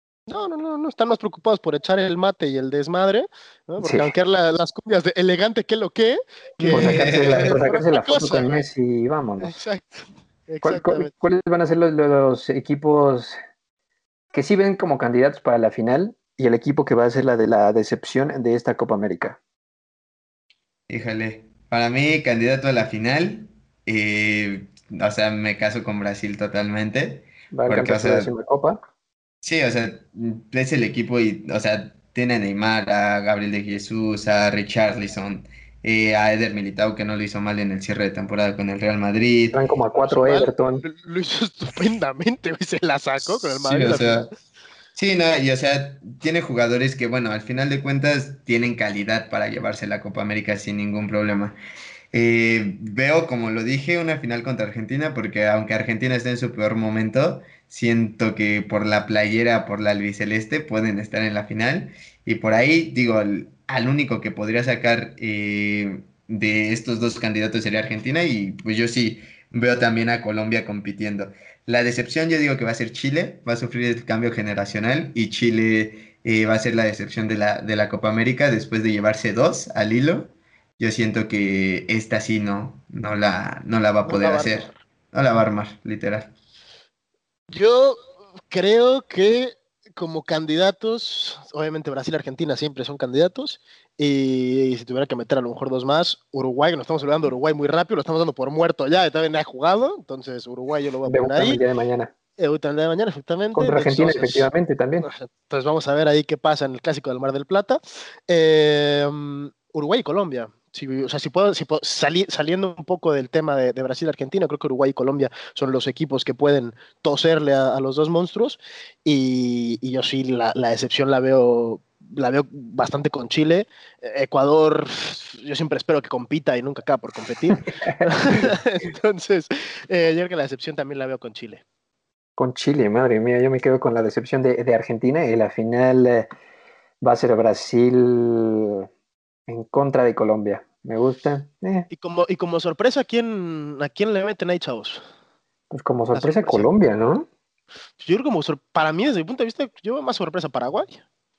No, no, no, no están más preocupados por echar el mate y el desmadre, ¿no? porque aunque las cumbias de elegante que lo que, Por sacarse la, foto con Messi y vámonos. Exacto. ¿Cuáles van a ser los equipos que sí ven como candidatos para la final y el equipo que va a ser la de la decepción de esta Copa América? Híjole, para mí candidato a la final, eh, o sea, me caso con Brasil totalmente. ¿Va a porque, la Copa? Sí, o sea, es el equipo y, o sea, tiene a Neymar, a Gabriel de Jesús, a Richarlison, eh, a Eder Militao, que no lo hizo mal en el cierre de temporada con el Real Madrid. Están como a cuatro Everton. Lo hizo estupendamente, se la sacó con el Madrid. o sea, Sí, no, y o sea, tiene jugadores que, bueno, al final de cuentas tienen calidad para llevarse la Copa América sin ningún problema. Eh, veo, como lo dije, una final contra Argentina, porque aunque Argentina esté en su peor momento, siento que por la playera, por la albiceleste, pueden estar en la final. Y por ahí, digo, al, único que podría sacar eh, de estos dos candidatos sería Argentina, y pues yo sí veo también a Colombia compitiendo. La decepción yo digo que va a ser Chile, va a sufrir el cambio generacional y Chile eh, va a ser la decepción de la, de la Copa América después de llevarse dos al hilo. Yo siento que esta sí no, no, la, no la va a poder hacer. No la va a armar, literal. Yo creo que como candidatos, obviamente Brasil y Argentina siempre son candidatos, y, si tuviera que meter a lo mejor dos más, Uruguay, que nos estamos hablando de Uruguay muy rápido, lo estamos dando por muerto ya, todavía no ha jugado, entonces Uruguay yo lo voy a poner ahí. El día de mañana. el día de mañana, efectivamente. Contra Argentina, efectivamente, también. Entonces vamos a ver ahí qué pasa en el Clásico del Mar del Plata. Em, Uruguay y Colombia. Si, o sea, si puedo, si salir, saliendo un poco del tema de, Brasil y Argentina, creo que Uruguay y Colombia son los equipos que pueden toserle a, los dos monstruos. Y, yo sí, la, la excepción la veo la veo bastante con Chile. Ecuador, yo siempre espero que compita y nunca acaba por competir. Entonces, eh, yo creo que la decepción también la veo con Chile. Con Chile, madre mía, yo me quedo con la decepción de, Argentina y la final eh, va a ser Brasil en contra de Colombia. me gusta. Eh, Y como, y como sorpresa, ¿a quién, ¿a quién le meten ahí, chavos? pues como sorpresa sorpresa. Colombia, ¿no? Yo creo como sor- para mí, desde mi punto de vista, yo veo más sorpresa Paraguay